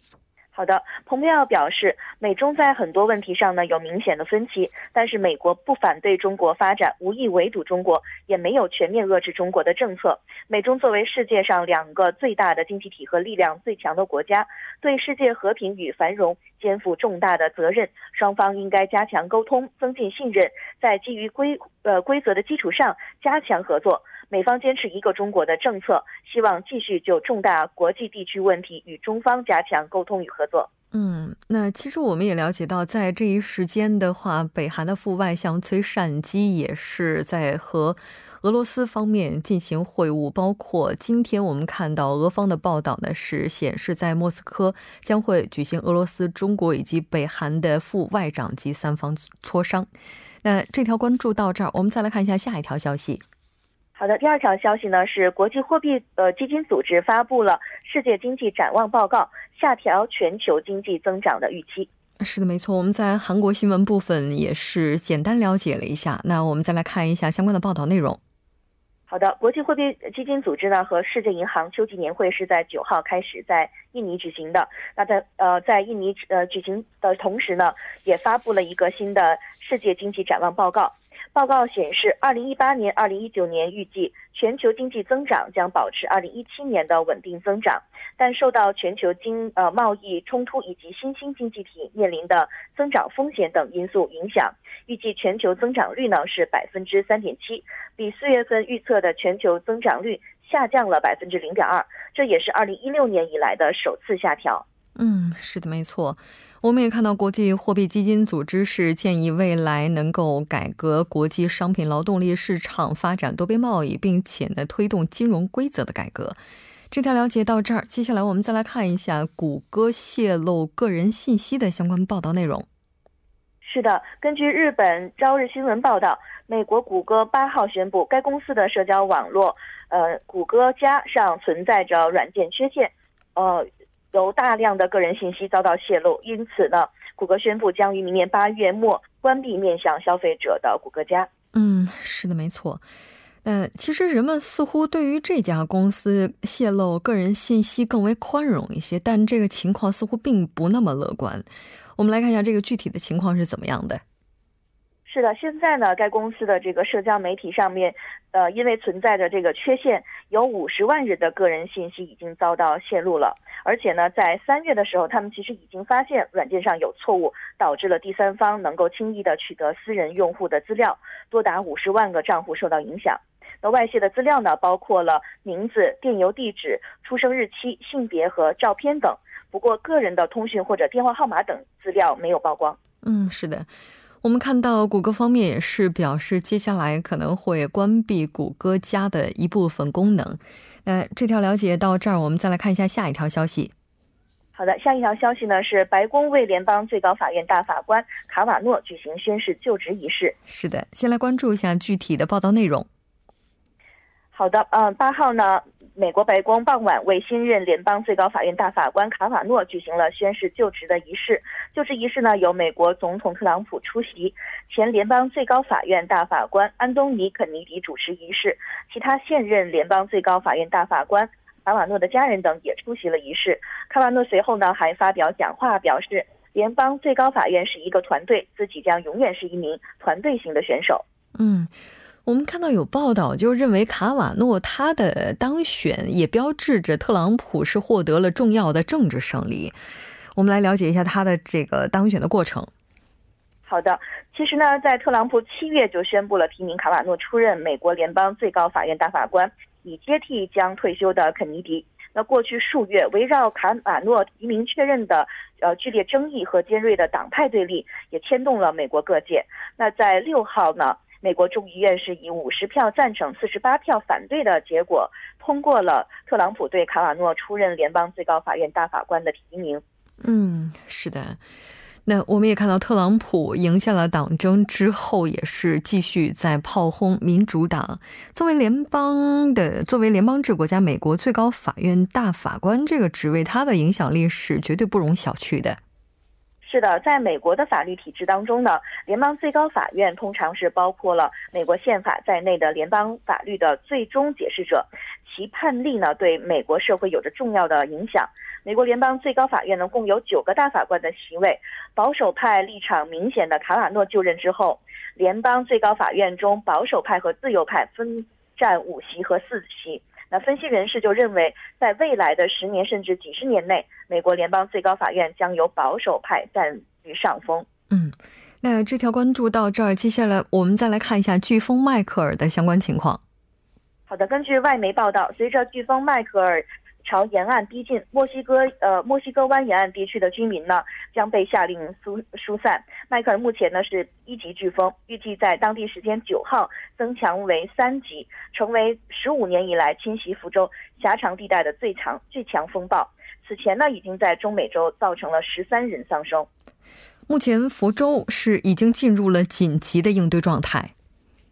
好的，蓬佩奥表示，美中在很多问题上呢有明显的分歧，但是美国不反对中国发展，无意围堵中国，也没有全面遏制中国的政策。美中作为世界上两个最大的经济体和力量最强的国家，对世界和平与繁荣肩负重大的责任。双方应该加强沟通，增进信任，在基于规呃规则的基础上加强合作。美方坚持一个中国的政策，希望继续就重大国际地区问题与中方加强沟通与合作。嗯，那其实我们也了解到，在这一时间的话，北韩的副外相崔善基也是在和俄罗斯方面进行会晤。包括今天我们看到俄方的报道呢，是显示在莫斯科将会举行俄罗斯、中国以及北韩的副外长级三方磋商。那这条关注到这儿，我们再来看一下下一条消息。好的，第二条消息呢是国际货币呃基金组织发布了世界经济展望报告，下调全球经济增长的预期。是的，没错，我们在韩国新闻部分也是简单了解了一下。那我们再来看一下相关的报道内容。好的，国际货币基金组织呢和世界银行秋季年会是在九号开始在印尼举行的。那在呃在印尼呃举行的同时呢，也发布了一个新的世界经济展望报告。报告显示，二零一八年、二零一九年预计全球经济增长将保持二零一七年的稳定增长，但受到全球经呃贸易冲突以及新兴经济体面临的增长风险等因素影响，预计全球增长率呢是百分之三点七，比四月份预测的全球增长率下降了百分之零点二，这也是二零一六年以来的首次下调。嗯，是的，没错。我们也看到，国际货币基金组织是建议未来能够改革国际商品劳动力市场，发展多边贸易，并且呢推动金融规则的改革。这条了解到这儿，接下来我们再来看一下谷歌泄露个人信息的相关报道内容。是的，根据日本朝日新闻报道，美国谷歌八号宣布，该公司的社交网络，呃，谷歌加上存在着软件缺陷，呃。有大量的个人信息遭到泄露，因此呢，谷歌宣布将于明年八月末关闭面向消费者的谷歌家。嗯，是的，没错。呃，其实人们似乎对于这家公司泄露个人信息更为宽容一些，但这个情况似乎并不那么乐观。我们来看一下这个具体的情况是怎么样的。是的，现在呢，该公司的这个社交媒体上面，呃，因为存在着这个缺陷，有五十万人的个人信息已经遭到泄露了。而且呢，在三月的时候，他们其实已经发现软件上有错误，导致了第三方能够轻易的取得私人用户的资料，多达五十万个账户受到影响。那外泄的资料呢，包括了名字、电邮地址、出生日期、性别和照片等。不过，个人的通讯或者电话号码等资料没有曝光。嗯，是的，我们看到谷歌方面也是表示，接下来可能会关闭谷歌家的一部分功能。那这条了解到这儿，我们再来看一下下一条消息。好的，下一条消息呢是白宫为联邦最高法院大法官卡瓦诺举行宣誓就职仪式。是的，先来关注一下具体的报道内容。好的，嗯，八号呢，美国白宫傍晚为新任联邦最高法院大法官卡瓦诺举行了宣誓就职的仪式。就职仪式呢，由美国总统特朗普出席，前联邦最高法院大法官安东尼肯尼迪主持仪式，其他现任联邦最高法院大法官卡瓦诺的家人等也出席了仪式。卡瓦诺随后呢，还发表讲话，表示联邦最高法院是一个团队，自己将永远是一名团队型的选手。嗯。我们看到有报道，就认为卡瓦诺他的当选也标志着特朗普是获得了重要的政治胜利。我们来了解一下他的这个当选的过程。好的，其实呢，在特朗普七月就宣布了提名卡瓦诺出任美国联邦最高法院大法官，以接替将退休的肯尼迪。那过去数月，围绕卡瓦诺提名确认的呃剧烈争议和尖锐的党派对立，也牵动了美国各界。那在六号呢？美国众议院是以五十票赞成、四十八票反对的结果通过了特朗普对卡瓦诺出任联邦最高法院大法官的提名。嗯，是的。那我们也看到，特朗普赢下了党争之后，也是继续在炮轰民主党。作为联邦的、作为联邦制国家美国最高法院大法官这个职位，他的影响力是绝对不容小觑的。是的，在美国的法律体制当中呢，联邦最高法院通常是包括了美国宪法在内的联邦法律的最终解释者，其判例呢对美国社会有着重要的影响。美国联邦最高法院呢共有九个大法官的席位，保守派立场明显的卡瓦诺就任之后，联邦最高法院中保守派和自由派分占五席和四席。那分析人士就认为，在未来的十年甚至几十年内，美国联邦最高法院将由保守派占据上风。嗯，那这条关注到这儿，接下来我们再来看一下飓风迈克尔的相关情况。好的，根据外媒报道，随着飓风迈克尔。朝沿岸逼近，墨西哥呃墨西哥湾沿岸地区的居民呢将被下令疏疏散。迈克尔目前呢是一级飓风，预计在当地时间九号增强为三级，成为十五年以来侵袭福州狭长地带的最强最强风暴。此前呢已经在中美洲造成了十三人丧生。目前福州是已经进入了紧急的应对状态。